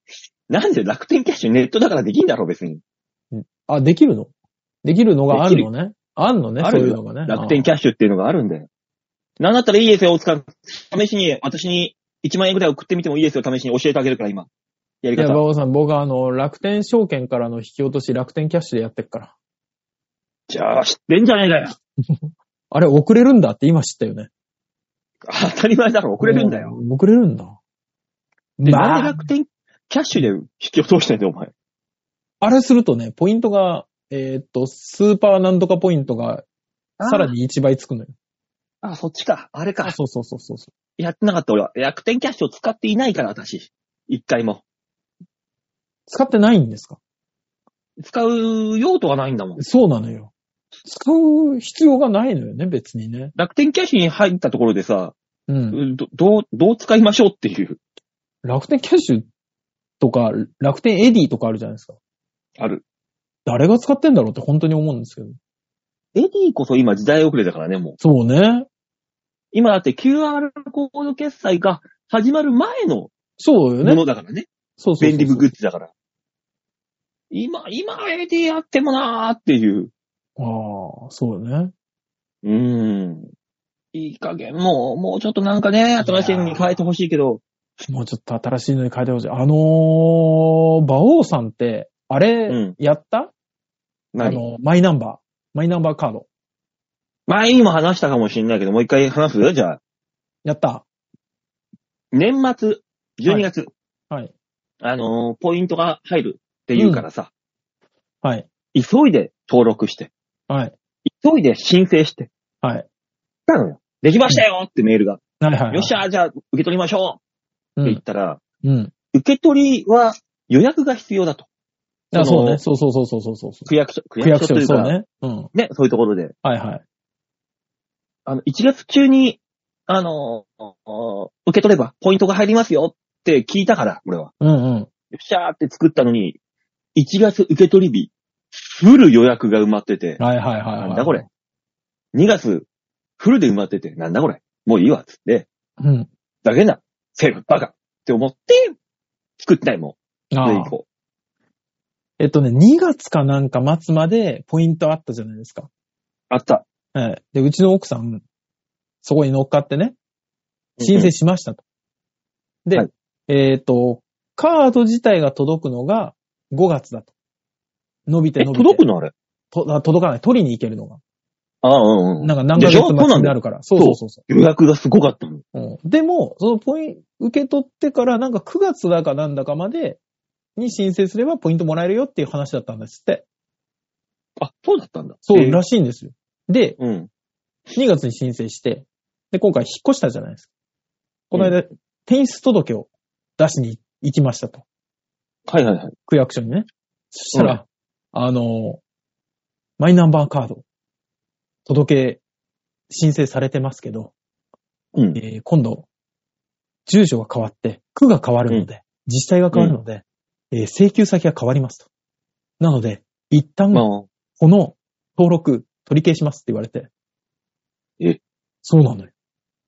なんで楽天キャッシュネットだからできんだろ、別に。あ、できるのできるのがあるのね。あんのね、あそるよういうのがね。楽天キキャッシュっていうのがあるんだよ。なんだったらいいですよ、大塚さん。試しに、私に1万円ぐらい送ってみてもいいですよ、試しに教えてあげるから、今。やりいや、方。バオさん、僕はあの、楽天証券からの引き落とし、楽天キャッシュでやってっから。じゃあ、知ってんじゃねえかよ。あれ、遅れるんだって今知ったよね。当たり前だろ、遅れるんだよ。うん。遅れるんだ。で、なんでまあ、楽天キャッシュで引き落としてんだよ、お前。あれするとね、ポイントが、えーっと、スーパーなんとかポイントが、さらに1倍つくのよ。あ。あ、そっちか。あれか。そうそうそうそうそう。やってなかった俺は。楽天キャッシュを使っていないから、私。一回も。使ってないんですか使う用途がないんだもん。そうなのよ。使う必要がないのよね、別にね。楽天キャッシュに入ったところでさ、うん。どどう、どう使いましょうっていう、楽天キャッシュとか、楽天エディとかあるじゃないですか。ある。誰が使ってんだろうって本当に思うんですけど。エディこそ今時代遅れだからね、もう。そうね。今だって QR コード決済が始まる前のそうよもね。のだからね。そうそうそう便利グッズだから。今、今、エディやってもなーっていう。ああ、そうよね。うーん。いい加減、もう、もうちょっとなんかね、新しいのに変えてほしいけど。もうちょっと新しいのに変えてほしい。あのー、馬王さんって、あうれん。やった、あ何の、マイナンバー。マイナンバーカード。前にも話したかもしれないけど、もう一回話すじゃあ、やった年末、12月、はい。あのーポイントが入るって言うからさ、はい。急いで登録して、はい。急いで申請して、はい。したのよ。できましたよってメールが。はいはいはい。よっしゃ、じゃあ受け取りましょううって言んっ。たら、うん。受け取りは予約が必要だと。あ、そのそうね。そうそうそうそうそうそう。区役所、区区役所役と所でいうそうか、ねね。うん。そういうところで。はいはい。あの、1月中に、あのー受け取ればポイントが入りますよって聞いたから、俺は。うんうん。よっしゃーって作ったのに、1月受け取り日、フル予約が埋まってて、はいはいはい、はい。なんだこれ。2月、フルで埋まってて、なんだこれ。もういいわ、つって。うん。だけんな。セーフ、バカって思って、作ってないもん。あそれあ以。降。えっとね、2月かなんか末までポイントあったじゃないですか。あった。はい。で、うちの奥さん、そこに乗っかってね、申請しましたと。で、はいえっ、と、カード自体が届くのが5月だと。伸びてえ、伸びて。届くのあれ。とあ届かない。取りに行けるのが。ああ、うんうん。なんか何ヶでし月ょ待そうちなんだになよ。るから。そうそうそうそ予約がすごかったの。う、うんでも、そのポイント、受け取ってからなんか9月だかなんだかまでに申請すればポイントもらえるよっていう話だったんですって。あ、そうだったんだ。そえうーらしいんですよ。で、うん。 2月に申請して、で、今回引っ越したじゃないですか。この間、転出届を出しに行きましたと。はいはいはい。区役所にね。そしたら、あの、マイナンバーカード、届け、申請されてますけど、うんえ。ー今度、住所が変わって、区が変わるので、自治体が変わるので、えー請求先が変わりますと。なので、一旦、まあ、この登録取り消しますって言われて。えそうなのよ。